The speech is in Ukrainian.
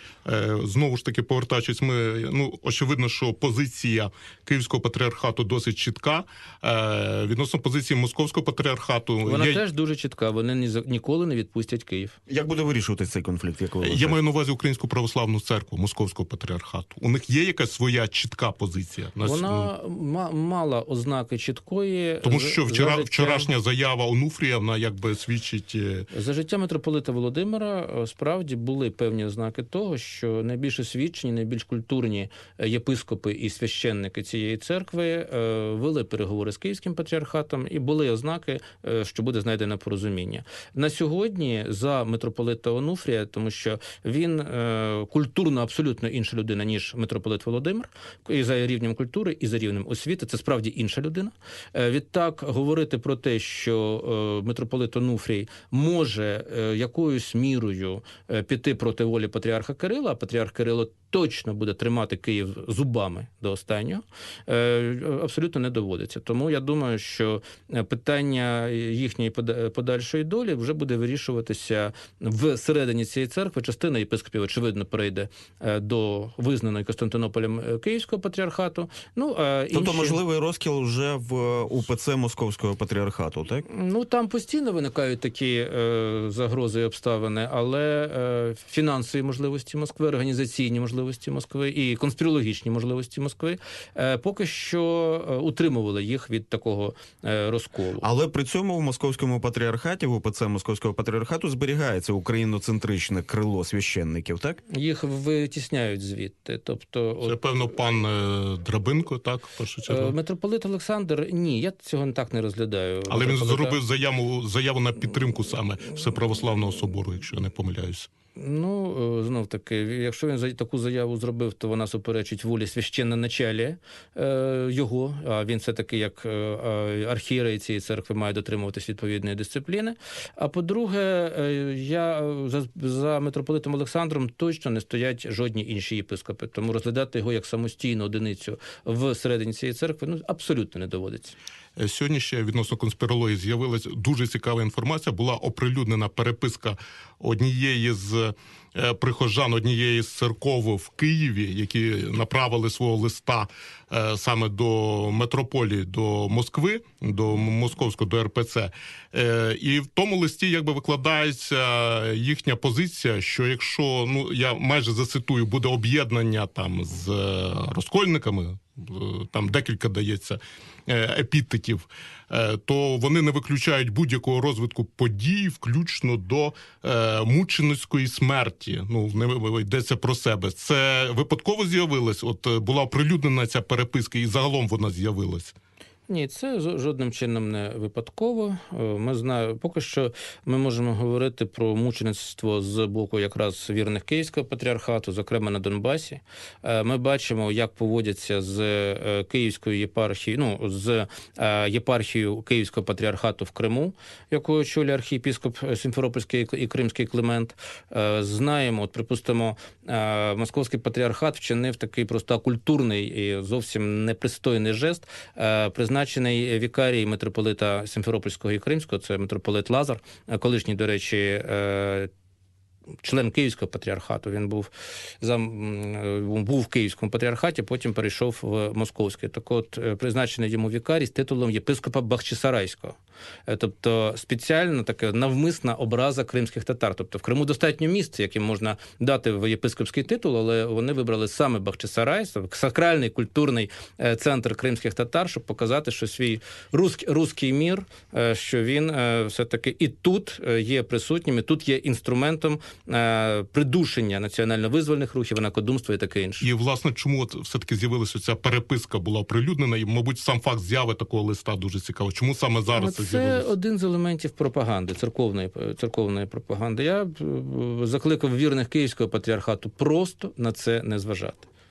Е, Знову ж таки, повертаючись, ми ну очевидно, що позиція Київського патріархату досить чітка. Е, Відносно позиції Московського патріархату Вона є, теж дуже чітка. Вони ні за- ніколи не відпустять Київ. Як буде вирішуватися цей конфлікт? Як ви я маю на увазі Українську православну церкву Московського патріархату. У них є якась своя чітка позиція на Вона ма- мала ознаки чіткої, тому, за- що за вчора життя- вчорашня заява Онуфрія вона якби свідчить. е, За життя митрополита Володимира е, справді були певні ознаки того, що найбільш освічені, найбільш культурні е, єпископи і священники цієї церкви е, вели переговори з київським патріархатом, і були ознаки, е, що буде знайдено порозуміння. На сьогодні за митрополита Онуфрія, тому що він культурно абсолютно інша людина, ніж митрополит Володимир, і за рівнем культури, і за рівнем освіти. Це справді інша людина. Відтак говорити про те, що митрополит Онуфрій може якоюсь мірою піти проти волі патріарха Кирила, а патріарх Кирило точно буде тримати Київ зубами до останнього, е, абсолютно не доводиться. Тому я думаю, що е, питання їхньої пода- подальшої долі вже буде вирішуватися всередині цієї церкви. Частина єпископів, очевидно, перейде е, до визнаної Константинополем Київського патріархату. Ну а Тобто можливий розкіл вже в УПЦ Московського патріархату, так? Ну там постійно виникають такі загрози і обставини, але фінансові можливості Москви, організаційні можливості Москви і конспірологічні можливості Москви е, поки що е, утримували їх від такого е, розколу. Але при цьому в московському патріархаті, в УПЦ Московського патріархату, зберігається україноцентричне крило священників, так? Їх витісняють звідти. Тобто, Це от, певно пан Драбинко, так в першу чергу. митрополит Олександр, ні, я цього так не розглядаю. Але він зробив заяву заяву на підтримку саме Всеправославного собору, якщо я не помиляюсь. Ну, знов таки, якщо він таку заяву зробив, то вона суперечить волі священноначалія е, його. А він все-таки, як е, е, архієрей цієї церкви, має дотримуватись відповідної дисципліни. А по-друге, е, я е, за, за митрополитом Олександром точно не стоять жодні інші єпископи. Тому розглядати його як самостійну одиницю всередині цієї церкви ну абсолютно не доводиться. Е, Сьогодні ще відносно конспірології з'явилася дуже цікава інформація. Була оприлюднена переписка однієї з прихожан однієї з церков в Києві, які направили свого листа е, саме до метрополії, до Москви, до Московського, до РПЦ. Е, І в тому листі якби викладається їхня позиція, що якщо ну я майже зацитую, буде об'єднання там з е, розкольниками, е, там декілька дається е, епітетів, е, то вони не виключають будь-якого розвитку подій, включно до е, мученицької смерті. Ну не йдеться про себе. Це випадково з'явилось. От е, була оприлюднена ця переписка, і загалом вона з'явилась. Ні, це жо- жодним чином не випадково. Е, Ми знаємо, поки що ми можемо говорити про мучеництво з боку якраз вірних Київського патріархату, зокрема на Донбасі. Е, Ми бачимо, як поводяться з е, Київською єпархією, ну з єпархією Київського патріархату в Криму, яку очолює архієпіскоп Сімферопольський і Кримський Климент. Знаємо, от припустимо, Московський патріархат вчинив такий просто акультурний і зовсім непристойний жест. Е, Призначений вікарій митрополита Сімферопольського і Кримського, це митрополит Лазар, е, колишній, до речі, е, член Київського патріархату. Він був зам був в Київському патріархаті, потім перейшов в Московський. Так от е, призначений йому вікарій з титулом єпископа Бахчисарайського. Е, Тобто спеціально така навмисна образа кримських татар. Тобто в Криму достатньо місць, яким можна дати в єпископський титул, але вони вибрали саме Бахчисарай, сакральний культурний е, центр кримських татар, щоб показати, що свій руський, руський мір, е, що він е, все-таки і тут е, є присутнім, і тут є інструментом е, придушення національно-визвольних рухів, інакодумства і таке інше. І власне, чому от все-таки з'явилася ця переписка була оприлюднена, і, мабуть, сам факт з'яви такого листа дуже цікаво. Чому саме зараз це це з'явилося? один з елементів пропаганди, церковної, церковної пропаганди. Я е, закликав вірних Київського патріархату просто на це не зважати.